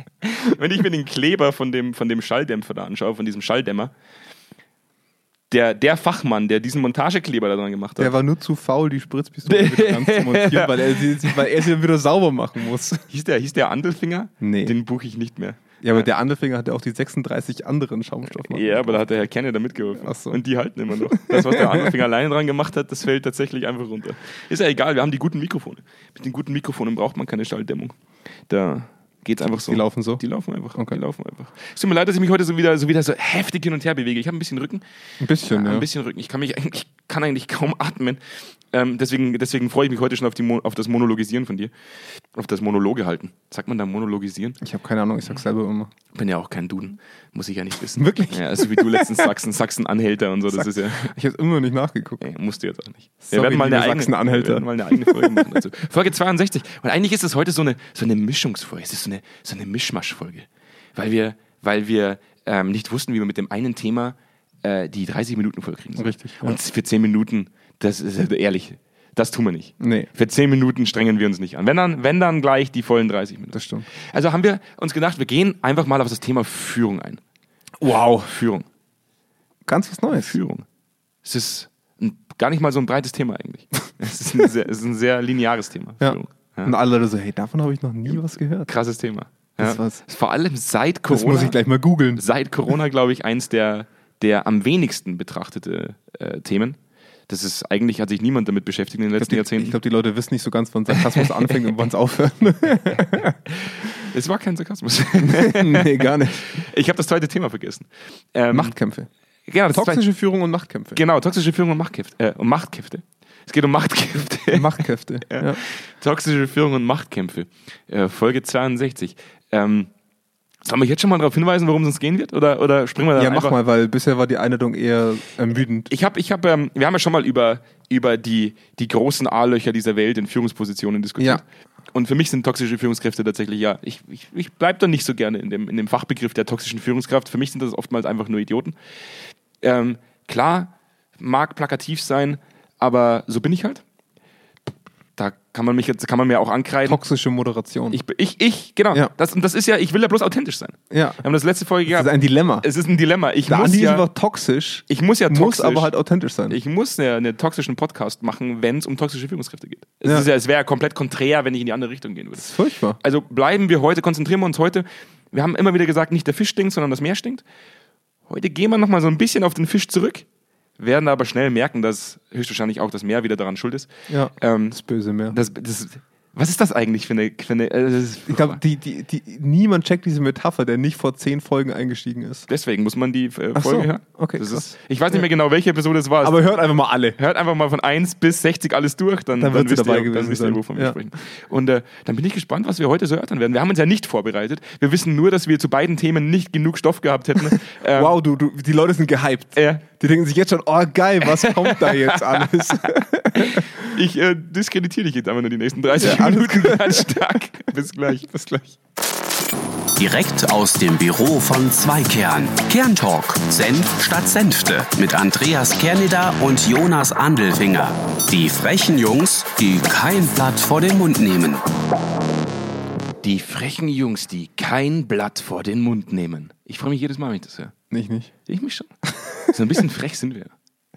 Wenn ich mir den Kleber von dem, von dem Schalldämpfer da anschaue, von diesem Schalldämmer, der, der Fachmann, der diesen Montagekleber da dran gemacht hat, Der war nur zu faul, die Spritzpistole mit Kranz zu montieren, weil er, sie, weil er sie dann wieder sauber machen muss. hieß der, hieß der Andelfinger? Nee. Den buche ich nicht mehr. Ja, aber der Andelfinger hat ja auch die 36 anderen Schaumstoffmarken. Ja, aber da hat der Herr Kerne da mitgeholfen. Ach so. Und die halten immer noch. Das, was der Anfinger alleine dran gemacht hat, das fällt tatsächlich einfach runter. Ist ja egal, wir haben die guten Mikrofone. Mit den guten Mikrofonen braucht man keine Schalldämmung. Da geht's einfach so. Die laufen so? Die laufen einfach. Oh. Okay. Die laufen einfach. Es tut mir leid, dass ich mich heute so wieder so, wieder so heftig hin und her bewege. Ich habe ein bisschen Rücken. Ein bisschen, ja. Ein bisschen Rücken. Ich kann, mich, eigentlich- ich kann eigentlich kaum atmen. Ähm, deswegen, deswegen freue ich mich heute schon auf, die Mo auf das Monologisieren von dir. Auf das Monologe halten. Sagt man da Monologisieren? Ich habe keine Ahnung, ich sag's selber immer. bin ja auch kein Duden, muss ich ja nicht wissen. Wirklich? Ja, also wie du letztens Sachsen, Sachsen-Anhälter und so, das ist ja, Ich habe immer nicht nachgeguckt. ey, musst du jetzt auch nicht. Sorry, liebe Sachsen-Anhälter. wir werden mal eine eigene Folge machen dazu. Folge 62. Und eigentlich ist es heute so eine, so eine Mischungsfolge, es ist so eine, so eine Mischmasch-Folge, weil wir, weil wir ähm, nicht wussten, wie wir mit dem einen Thema äh, die 30 Minuten vollkriegen sollen. Richtig, ja. Und für 10 Minuten, das ist äh, ehrlich, das tun wir nicht. Nee. Für 10 Minuten strengen wir uns nicht an. Wenn dann, wenn dann gleich die vollen 30 Minuten. Das stimmt. Also haben wir uns gedacht, wir gehen einfach mal auf das Thema Führung ein. Wow. Führung. Ganz was Neues. Führung. Es ist ein, gar nicht mal so ein breites Thema eigentlich. Es ist ein sehr, es ist ein sehr lineares Thema. Ja. Führung. Und alle Leute so, hey, davon habe ich noch nie was gehört. Krasses Thema. Das Ja. war's. Vor allem seit Das muss Corona, ich gleich mal googeln. seit Corona glaube ich, eins der, der am wenigsten betrachtete äh, Themen. Das ist eigentlich, hat sich niemand damit beschäftigt in den letzten Ich Jahrzehnten. glaube, die Leute wissen nicht so ganz, wann Sarkasmus anfängt und wann es aufhört. es war kein Sarkasmus. nee, gar nicht. ich habe das zweite Thema vergessen. Ähm, Machtkämpfe. genau, das zweite- Toxische Führung und Machtkämpfe. Genau, toxische Führung und Machtgift, äh, und Machtgifte. Es geht um Machtgifte. Machtkämpfe. Ja. toxische Führung und Machtkämpfe. Äh, Folge 62. Ähm, sollen wir jetzt schon mal darauf hinweisen, worum es uns gehen wird? Oder, oder springen wir da Ja, einfach? mach mal, weil bisher war die Einladung eher ermüdend. Ich habe, ich hab, ähm, wir haben ja schon mal über, über die, die großen A-Löcher dieser Welt in Führungspositionen diskutiert. Ja. Und für mich sind toxische Führungskräfte tatsächlich, ja, ich, ich, ich bleibe da nicht so gerne in dem, in dem Fachbegriff der toxischen Führungskraft. Für mich sind das oftmals einfach nur Idioten. Ähm, klar, mag plakativ sein, aber so bin ich halt. Da kann man mich jetzt, kann man mir auch ankreiden. Toxische Moderation. Ich, ich, ich, genau. Ja. Das, und das ist ja, ich will ja bloß authentisch sein. ja. Wir haben das letzte Folge Das gehabt. ist ein Dilemma. Es ist ein Dilemma. Ich Der muss Andi ist ja, einfach toxisch, ich muss ja toxisch muss aber halt authentisch sein. ich muss ja einen toxischen Podcast machen, wenn es um toxische Führungskräfte geht. Es, Ja. ist ja, es wäre ja komplett konträr, wenn ich in die andere Richtung gehen würde. das ist furchtbar. Also bleiben wir heute, konzentrieren wir uns heute. Wir haben immer wieder gesagt, nicht der Fisch stinkt, sondern das Meer stinkt. Heute gehen wir nochmal so ein bisschen auf den Fisch zurück, werden aber schnell merken, dass höchstwahrscheinlich auch das Meer wieder daran schuld ist. Ja. Ähm, Das böse Meer. das, das, was ist das eigentlich für eine... Für eine äh, das ist ich glaube, die, die, die, niemand checkt diese Metapher, der nicht vor zehn Folgen eingestiegen ist. deswegen muss man die äh, Ach so. Folge hören. Okay, das krass. ist, ich weiß nicht mehr genau, welche Episode es war. Es Aber hört einfach mal alle. Hört einfach mal von 1 bis 60 alles durch, dann, Dann wird sie wisst dabei ihr, gewesen dann wisst sein. ihr, wovon wir Ja. sprechen. Und äh, dann bin ich gespannt, was wir heute so erörtern werden. Wir haben uns ja nicht vorbereitet. Wir wissen nur, dass wir zu beiden Themen nicht genug Stoff gehabt hätten. Ähm, Wow, du, du, die Leute sind gehypt. Ja. Die denken sich jetzt schon, oh geil, was kommt da jetzt alles? Ich äh, diskreditiere dich jetzt einfach nur die nächsten 30 Ja, alles Minuten ganz stark. Bis gleich. Bis gleich. Direkt aus dem Büro von Zweikern. Kerntalk. Senf statt Senfte. Mit Andreas Kerneder und Jonas Andelfinger. Die frechen Jungs, die kein Blatt vor den Mund nehmen. Die frechen Jungs, die kein Blatt vor den Mund nehmen. Ich freue mich jedes Mal, wenn ich das höre. nicht, nicht. Ich mich schon. So ein bisschen frech sind wir.